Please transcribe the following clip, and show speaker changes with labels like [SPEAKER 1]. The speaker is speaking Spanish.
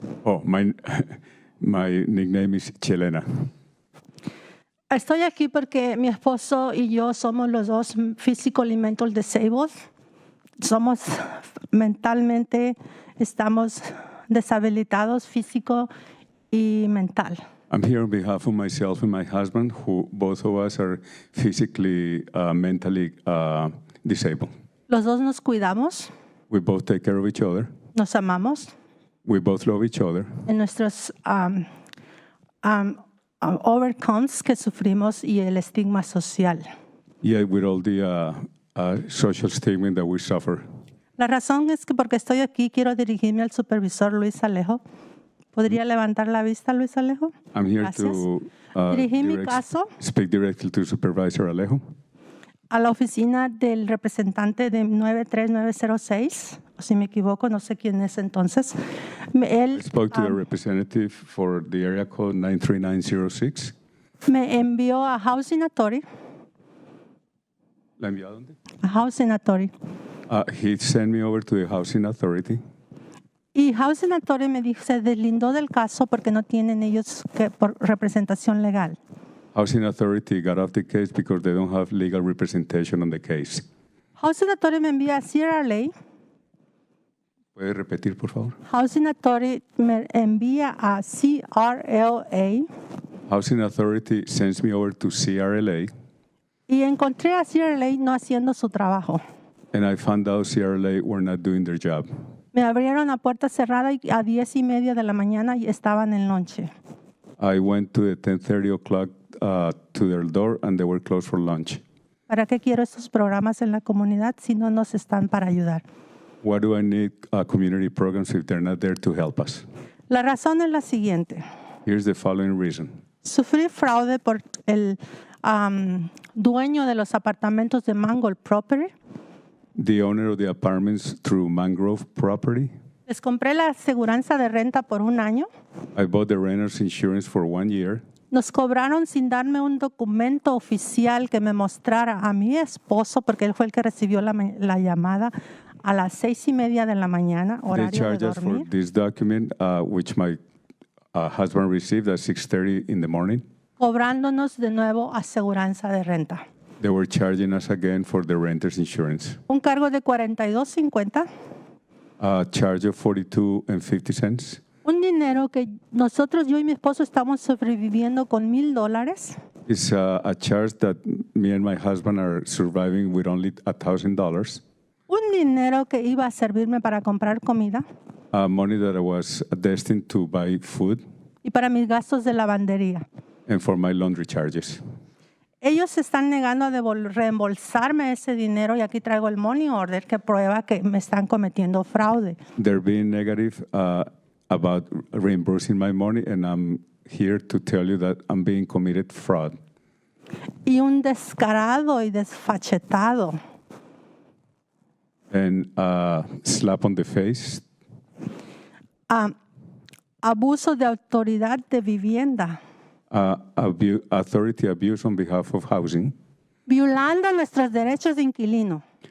[SPEAKER 1] Oh, my, my nickname is Chelena.
[SPEAKER 2] Estoy aquí porque mi esposo y yo somos los dos physical y mental disabled. Somos mentalmente, estamos deshabilitados físico y mental.
[SPEAKER 1] I'm here on behalf of myself and my husband, who both of us are physically, uh, mentally uh, disabled.
[SPEAKER 2] Los dos nos cuidamos,
[SPEAKER 1] We both take care of each other.
[SPEAKER 2] nos amamos
[SPEAKER 1] We both love each other.
[SPEAKER 2] en nuestros um, um, um, overcomes que sufrimos y el estigma social.
[SPEAKER 1] Yet, with all the uh, uh, social stigma that we suffer,
[SPEAKER 2] La razón es que porque estoy aquí quiero dirigirme al supervisor Luis Alejo. ¿Podría levantar la vista, Luis Alejo?
[SPEAKER 1] I'm here
[SPEAKER 2] Gracias.
[SPEAKER 1] to uh,
[SPEAKER 2] Dirigí mi
[SPEAKER 1] direct-
[SPEAKER 2] caso.
[SPEAKER 1] speak directly to Supervisor Alejo.
[SPEAKER 2] a la oficina del representante de 93906, o si me equivoco, no sé quién es entonces. Me-
[SPEAKER 1] I
[SPEAKER 2] Él
[SPEAKER 1] spoke to the representative for the area code 93906.
[SPEAKER 2] me envió a Housing Authority,
[SPEAKER 1] ¿La envió a dónde?
[SPEAKER 2] a Housing Authority,
[SPEAKER 1] Uh, he sent me over to the housing authority.
[SPEAKER 2] y Housing Authority me dijo, se deslindó del caso porque no tienen ellos que, por representación legal.
[SPEAKER 1] Housing authority got off the case because they don't have legal representation on the case.
[SPEAKER 2] Housing Authority me envía a CRLA,
[SPEAKER 1] ¿Puede repetir, por favor?
[SPEAKER 2] Housing Authority me envía a CRLA,
[SPEAKER 1] Housing authority sends me over to CRLA,
[SPEAKER 2] y encontré a CRLA no haciendo su trabajo.
[SPEAKER 1] and I found out CRLA were not doing their job.
[SPEAKER 2] Me abrieron a puerta cerrada y a diez y media de la mañana y estaban en lonche.
[SPEAKER 1] I went to the 10:30 o'clock uh, to their door, and they were closed for lunch.
[SPEAKER 2] ¿Para qué quiero estos programas en la comunidad si no nos están para ayudar?
[SPEAKER 1] Why do I need uh, community programs if they're not there to help us?
[SPEAKER 2] La razón es la siguiente.
[SPEAKER 1] Here's the following reason.
[SPEAKER 2] Sufrí fraude por el am, dueño de los apartamentos de Mangold Property.
[SPEAKER 1] The owner of the apartments through Mangrove Property.
[SPEAKER 2] Les compré la aseguranza de renta por un año.
[SPEAKER 1] I bought the renter's insurance for one year.
[SPEAKER 2] Nos cobraron sin darme un documento oficial que me mostrara a mi esposo, porque él fue el que recibió la, ma- la llamada a las seis y media de la mañana,
[SPEAKER 1] They
[SPEAKER 2] horario de
[SPEAKER 1] charged us for
[SPEAKER 2] dormir.
[SPEAKER 1] this document, uh, which my uh, husband received at 6:30 in the morning.
[SPEAKER 2] cobrándonos de nuevo aseguranza de renta.
[SPEAKER 1] They were charging us again for the renter's insurance.
[SPEAKER 2] Un cargo de 42.50,
[SPEAKER 1] A charge of 42 and 50 cents.
[SPEAKER 2] un dinero que nosotros, yo y mi esposo, estamos sobreviviendo con mil dólares.
[SPEAKER 1] It's uh, a charge that me and my husband are surviving with only $1,000.
[SPEAKER 2] Un dinero que iba a servirme para comprar comida
[SPEAKER 1] Uh, money that I was destined to buy food
[SPEAKER 2] y para mis gastos de lavandería.
[SPEAKER 1] and for my laundry charges.
[SPEAKER 2] Ellos se están negando a devol- reembolsarme ese dinero y aquí traigo el money order que prueba que me están cometiendo fraude.
[SPEAKER 1] They're being negative uh, about reimbursing my money, and I'm here to tell you that I'm being committed fraud.
[SPEAKER 2] Y un descarado y desfachetado
[SPEAKER 1] And uh, slap on the face,
[SPEAKER 2] ah, abuso de autoridad de vivienda.
[SPEAKER 1] uh, abu- authority abuse on behalf of housing,
[SPEAKER 2] violando nuestros derechos de inquilino.